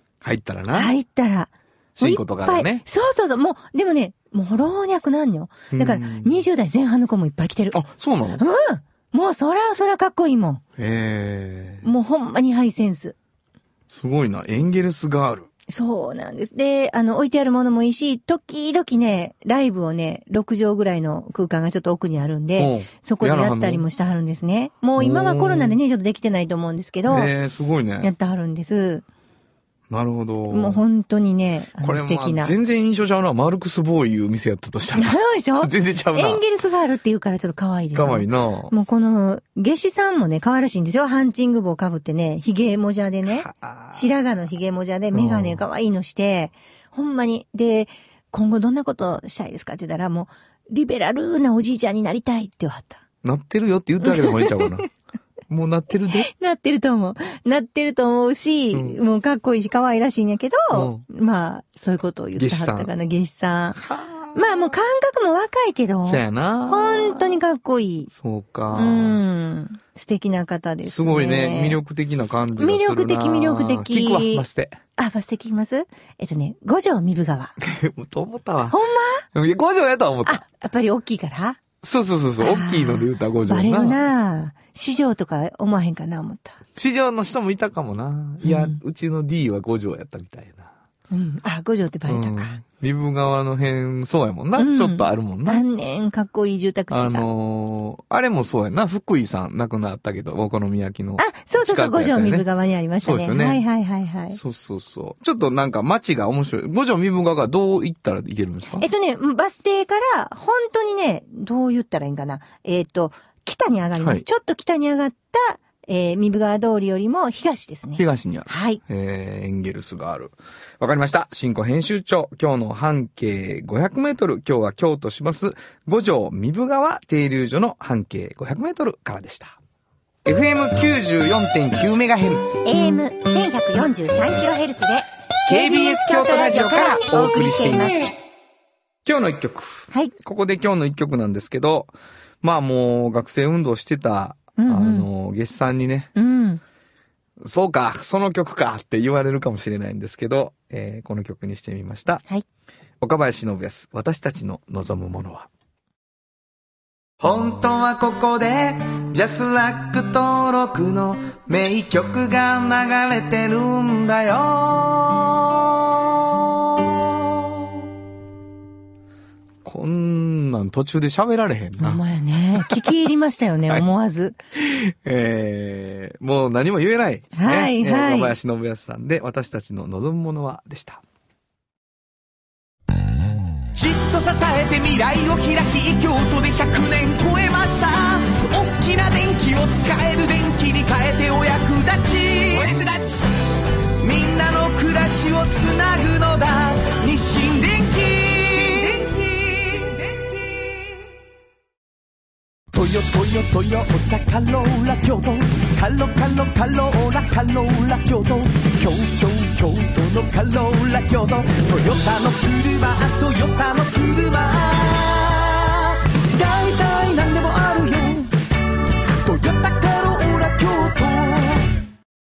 入ったらな。入ったら。新子とかがもういっぱねい。そうそうそう、もう、でもね、もう老若男女。だから、うん20代前半の子もいっぱい来てる。あ、そうなうのんもうそらそらかっこいいもん。へえ。もうほんまにハイセンス。すごいな。エンゲルスガール。そうなんです。で、あの、置いてあるものもいいし、時々ね、ライブをね、6畳ぐらいの空間がちょっと奥にあるんで、うんそこでやったりもしてはるんですね。もう今はコロナでね、ちょっとできてないと思うんですけど、やへえ、すごいっね。てはるんです。なるほど。もう本当にね、あこのれ素ま敵あな。全然印象ちゃうな。マルクスボーイいう店やったとしたら。 そうでしょ全然ちゃうな。エンゲルスガールっていうからちょっと可愛いでしょかわいいな。もうこの、夏至さんもね、可愛らしいんですよ。ハンチング帽被ってね、髭もじゃでね。あー白髪のひげもじゃで、メガうネん可愛いのして、ほんまに。で、今後どんなことしたいですかって言ったら、もう、リベラルなおじいちゃんになりたいって言わはった。なってるよって言っただけでもええんちゃう かな。もうなってるで。なってると思う。なってると思うし、うんもうかっこいいし可愛らしいんやけど、まあ、そういうことを言ってはったかな、ゲシさん。まあもう感覚も若いけど、そやな。本当にかっこいい。そううか。ん。素敵な方です、ね。すごいね。魅。力的な感じがするな。魅力的魅力的聞くわ、まして。 あ、バスで聞きますえっとね、五条三部川。もうと思ったわ。ほんいや、五条やとは思っまた。あ、やっぱり大きいからそうそうそうそう。あ大ーきいので言うたら五条バレな。るな市場とか思わへんかな思った。市場の人もいたかもな。いや、ううんちの D は五条やったみたいな。うん。あ、五条ってバレたうんか。。リブ川の辺、そうやもんな。うんちょっとあるもんな。何年かっこいい住宅地が。ああのー、あれもそうやな。福井さん亡くなったけど、お好み焼きの。そうそうそう、近く五やったよ条ね水川にありましたね。そうですよねはいはいはいはい。そうそうそう。ちょっとなんか街が面白い。五条身分川がどう行ったらいけるんですかえっとね、バス停から、本当にね、どう言ったらいいんかな。えっと、北に上がります。はいちょっと北に上がった、えー、三部川通りよりも東ですね。東にある。はい。えー、エンゲルスがある。わかりました。新庫編集長、今日の半径500メートル、今日は京都市バス、五条三部川停留所の半径500メートルからでした。FM94.9 メガヘルツ。 AM1143kHz で、 KBS 京都ラジオからお送りしています。今日の一曲。はい。ここで今日の一曲なんですけど、まあもう学生運動してた、うんうんあの、月産にね、うん。そうか、その曲かって言われるかもしれないんですけど、えーこの曲にしてみました。はい。岡林信です。私たちの望むものは。本当はここで、ジャスラック登録の名曲が流れてるんだよ。こんなん途中で喋られへんほんな。まやね。聞き入りましたよね、 はい思わず。 えー、もう何も言えないですね。はいえーはい岡林信康さんで、私たちの望むものはでした。じっと支えて未来を開き京都で100年超えました大きな電気を使える電気に変えてお役立ちお役立ちみんなの暮らしをつなぐのだ日清電気トヨトヨトヨタカローラ京都カロカロカローラカローラ京都京京京都のカローラ京都トヨタの車トヨタの車大体何でもあるよトヨタカローラ京